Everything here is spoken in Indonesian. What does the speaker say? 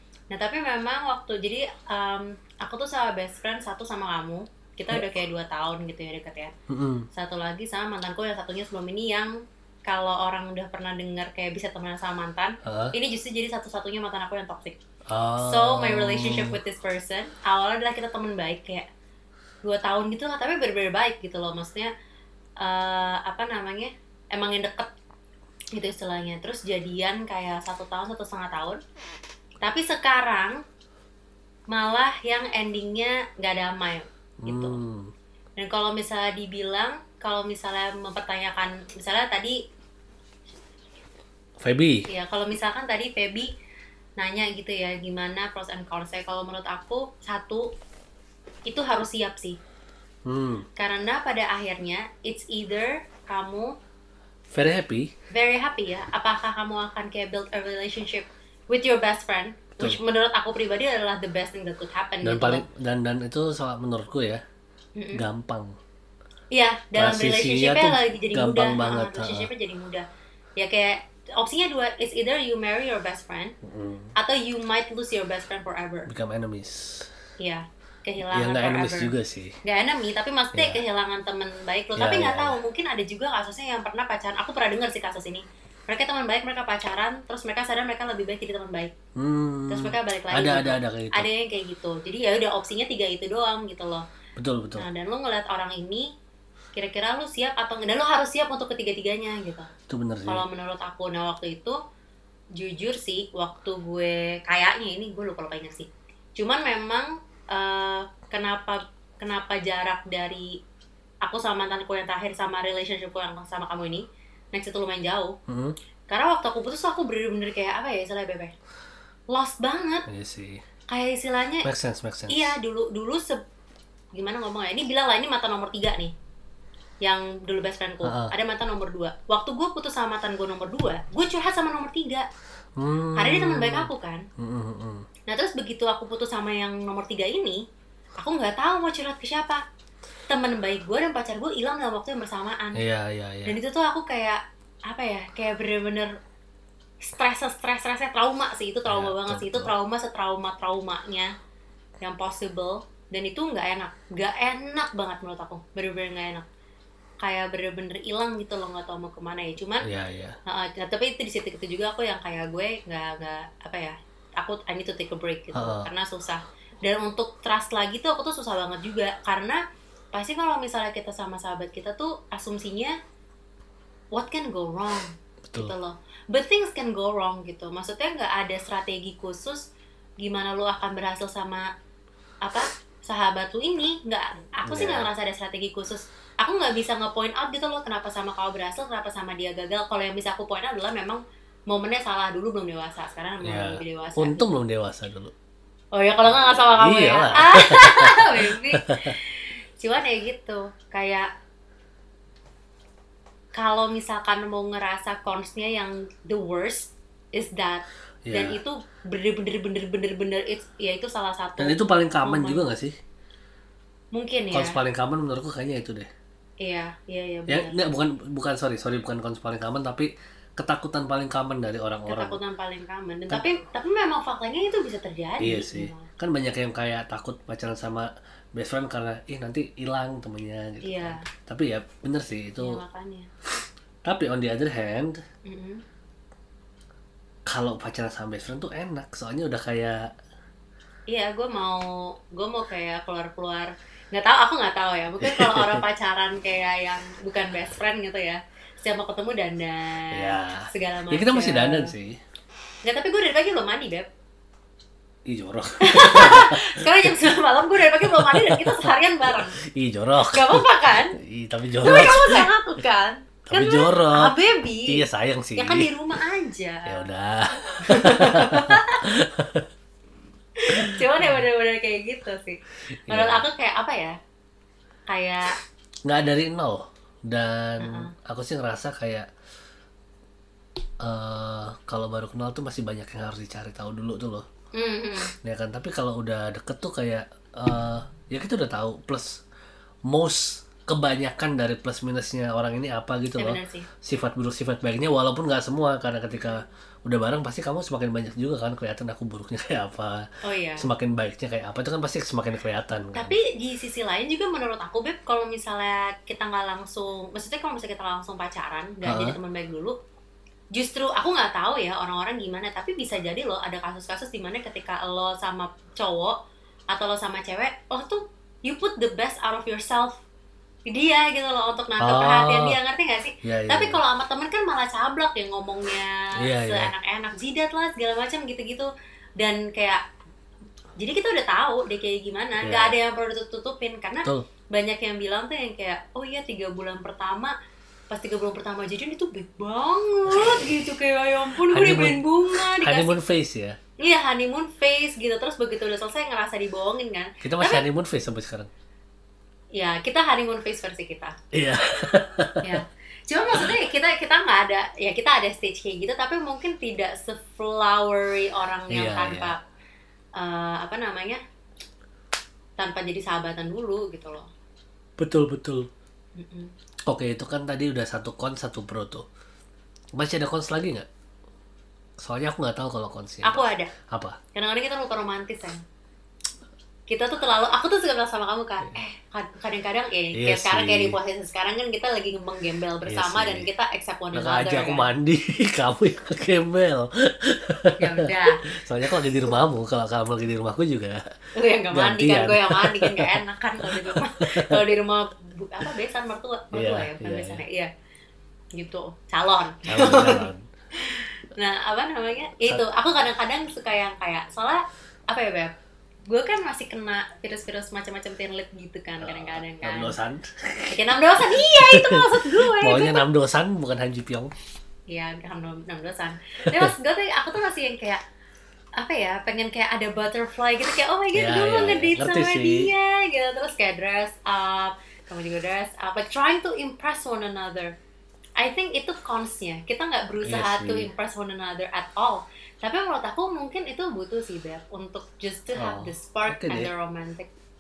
nah tapi memang waktu jadi em, aku tuh sama best friend satu sama kamu kita udah kayak dua tahun gitu ya deket ya Mm-mm. satu lagi sama mantanku yang satunya sebelum ini yang kalau orang udah pernah dengar kayak bisa temenan sama mantan Heeh. ini justru jadi satu-satunya mantan aku yang toxic Oh. So my relationship with this person awalnya adalah kita teman baik kayak dua tahun gitu lah, tapi bener-bener baik gitu loh, maksudnya eh, apa namanya emang yang deket gitu istilahnya. Terus jadian kayak satu tahun satu setengah tahun, tapi sekarang malah yang endingnya nggak damai gitu. Hmm. Dan kalau misalnya dibilang, kalau misalnya mempertanyakan, misalnya tadi Feby Ya, kalau misalkan tadi Feby nanya gitu ya, gimana pros and cons-nya. Kalau menurut aku, satu, itu harus siap sih. hmm Karena pada akhirnya, it's either kamu very happy very happy ya, apakah kamu akan kayak build a relationship with your best friend, which menurut aku pribadi adalah the best thing that could happen. dan gitu paling loh. dan dan itu soal menurutku ya gampang Iya, dalam transisinya relationship-nya tuh lagi jadi gampang mudah. banget, Nah, relationship-nya jadi mudah. Ya kayak, opsinya dua, it's either you marry your best friend, Hmm. atau you might lose your best friend forever. become enemies Iya, ya kehilangan nggak enemies forever. juga sih Gak enemy, tapi Iya. maksudnya kehilangan teman baik lo. Iya, tapi iya, nggak iya. tahu, mungkin ada juga kasusnya yang pernah pacaran. Aku pernah dengar sih kasus ini. Mereka teman baik, mereka pacaran, terus mereka sadar mereka lebih baik jadi teman baik. hmm Terus mereka balik lagi. ada gitu. ada ada kayak gitu Ada yang kayak gitu. Jadi ya udah opsinya tiga itu doang gitu loh. betul betul Nah, dan lo ngeliat orang ini kira-kira lo siap atau enggak? Dan lo harus siap untuk ketiga-tiganya gitu. itu bener sih Kalau menurut aku, nah waktu itu jujur sih, waktu gue kayaknya ini gue lupa lupa ingat sih. Cuman memang eh, kenapa kenapa jarak dari aku sama mantanku yang terakhir sama relationshipku yang sama kamu ini next itu lumayan jauh. hmm Karena waktu aku putus aku bener-bener kayak apa ya istilahnya bebe lost banget iya sih kayak istilahnya make sense make sense Iya dulu dulu se- gimana ngomong ya ini bilang lah ini mantan nomor tiga nih yang dulu best friendku Ah, ah. ada mantan nomor dua waktu gue putus sama mantan gue nomor dua gue curhat sama nomor tiga hmm. karena dia teman baik aku kan Hmm, hmm, hmm, hmm. nah terus begitu aku putus sama yang nomor tiga ini aku nggak tahu mau curhat ke siapa teman baik gue dan pacar gue hilang dalam waktu yang bersamaan iya iya iya dan itu tuh aku kayak apa ya kayak bener-bener stres stres stresnya trauma sih itu trauma Iya, banget betul, sih itu betul. trauma setrauma traumanya yang possible dan itu nggak enak nggak enak banget menurut aku bener-bener nggak enak kayak bener-bener hilang gitu loh nggak tahu mau kemana ya cuman iya iya Nah, nah, tapi itu di situ itu juga aku yang kayak gue nggak nggak apa ya aku I need to take a break gitu Heeh. karena susah dan untuk trust lagi tuh aku tuh susah banget juga karena pasti kalau misalnya kita sama sahabat kita tuh asumsinya what can go wrong Betul. gitu loh but things can go wrong gitu maksudnya nggak ada strategi khusus gimana lu akan berhasil sama apa sahabat lu ini nggak aku sih Iya. nggak ngerasa ada strategi khusus aku nggak bisa nge-point out gitu loh kenapa sama kau berhasil kenapa sama dia gagal kalau yang bisa aku point out adalah memang momennya salah dulu belum dewasa sekarang memang Iya. lebih dewasa untung belum dewasa dulu oh ya kalau nggak nggak sama kamu ya Iyalah. Ah, baby cuman ya gitu kayak kalau misalkan mau ngerasa consnya yang the worst is that Iya. dan itu bener-bener bener-bener bener it's ya itu salah satu dan itu paling common Momen. juga gak sih mungkin ya kons paling common menurutku kayaknya itu deh iya iya iya ya benar nggak, bukan bukan sorry sorry bukan kons paling common tapi ketakutan paling common dari orang-orang ketakutan paling common Dan tapi tapi memang faktanya itu bisa Kan terjadi Iya sih. memang. Kan banyak yang kayak takut pacaran sama best friend karena ih nanti hilang temennya gitu. Iya. kan. Tapi ya bener sih itu. Iya, makanya Tapi on the other hand, Mm-mm. kalau pacaran sama best friend tuh enak. Soalnya udah kayak Iya, gue mau gue mau kayak keluar-keluar. Nggak tahu, aku nggak tahu ya. Mungkin kalau orang pacaran kayak yang bukan best friend gitu ya. Setiap mau ketemu dandan, Iya. segala macam. ya kita masih dandan sih. Nggak, tapi gue dari pagi belum mandi, Beb. Ih jorok. Sekarang jam 9 malam gue dari pagi belum mandi dan kita seharian bareng. Ih jorok. Gak apa-apa kan? Ih tapi Tapi jorok. kamu sayang aku kan? Tapi kan Ah, jorok. baby. Iya sayang sih. Ya kan di rumah aja. Ya udah. Cuman ya bener-bener kayak gitu sih. Menurut Iya. aku kayak apa ya? Kayak nggak dari nol dan aku sih ngerasa kayak eh kalau baru kenal tuh masih banyak yang harus dicari tahu dulu tuh loh mm, mm. ya kan tapi kalau udah deket tuh kayak eh ya kita udah tahu plus most kebanyakan dari plus minusnya orang ini apa gitu Ya, loh bener sih. sifat buruk sifat baiknya walaupun nggak semua karena ketika udah bareng pasti kamu semakin banyak juga kan kelihatan aku buruknya kayak apa Oh iya. semakin baiknya kayak apa itu kan pasti semakin kelihatan kan Tapi di sisi lain juga menurut aku Beb, kalau misalnya kita nggak langsung, maksudnya kalau misalnya kita langsung pacaran, nggak Heeh. jadi teman baik dulu, justru aku nggak tahu ya orang-orang gimana, tapi bisa jadi loh ada kasus-kasus dimana ketika lo sama cowok atau lo sama cewek, lo tuh you put the best out of yourself ke dia gitu loh untuk nangkep Oh. perhatian dia ngerti gak sih? ya, ya, ya. Tapi kalau sama temen kan malah cablak ya ngomongnya Iya, iya. seenak-enak jidat lah segala macam gitu-gitu dan kayak jadi kita udah tahu deh kayak gimana Iya. nggak ada yang perlu ditutupin karena Betul. banyak yang bilang tuh yang kayak oh iya tiga bulan pertama pas tiga bulan pertama jadian itu baik banget gitu kayak ya ampun gue Honeymoon- dibeliin bunga dikasih honeymoon phase ya iya honeymoon face gitu terus begitu udah selesai ngerasa dibohongin kan kita masih honeymoon phase sampai sekarang ya kita honeymoon face versi kita iya ya cuma maksudnya kita kita nggak ada ya kita ada stage kayak gitu tapi mungkin tidak seflowery orang yang Iya, tanpa eh, apa namanya tanpa jadi sahabatan dulu gitu loh betul betul Mm-mm. oke itu kan tadi udah satu cons satu pro tuh masih ada cons lagi nggak soalnya aku nggak tahu kalau consnya aku ada apa kadang-kadang kita lupa romantis ya kita tuh terlalu aku tuh suka bilang sama kamu kan eh kad- kadang-kadang ya Iya kayak sekarang sih. Iya kayak di posisi sekarang kan kita lagi menggembel bersama sih. dan kita accept one Nggak another aja aku kan. mandi, kamu yang kegembel. ya udah Soalnya kalau lagi di rumahmu, kalau kamu lagi di rumahku juga. lu yang gak mandi Gantian. kan gue yang mandi kan gak enak kan kalau di rumah kalau di rumah bu- apa besan mertua mertua Iya, ya bukan iya, besan ya iya gitu calon Jalan-jalan. nah apa namanya itu aku kadang-kadang suka yang kayak soalnya apa ya beb gue kan masih kena virus-virus macam-macam tinlit gitu kan kadang-kadang Ah, kan Enam dosan. bikin enam dosan iya itu maksud gue Maunya enam dosan bukan Hanji Pyong. Iya, udah enam enam dosan. Tapi mas gue tuh, aku tuh masih yang kayak apa ya, pengen kayak ada butterfly gitu kayak oh my god, Ya, gue mau ya, ya. ngedate Ngerti sama sih. dia gitu terus kayak dress up, kamu juga dress up, but trying to impress one another. I think itu consnya. Kita nggak Iya sih. berusaha to impress one another at all. Tapi menurut aku mungkin itu butuh sih Beb untuk just to Oh, have the spark oke and deh. the romantic.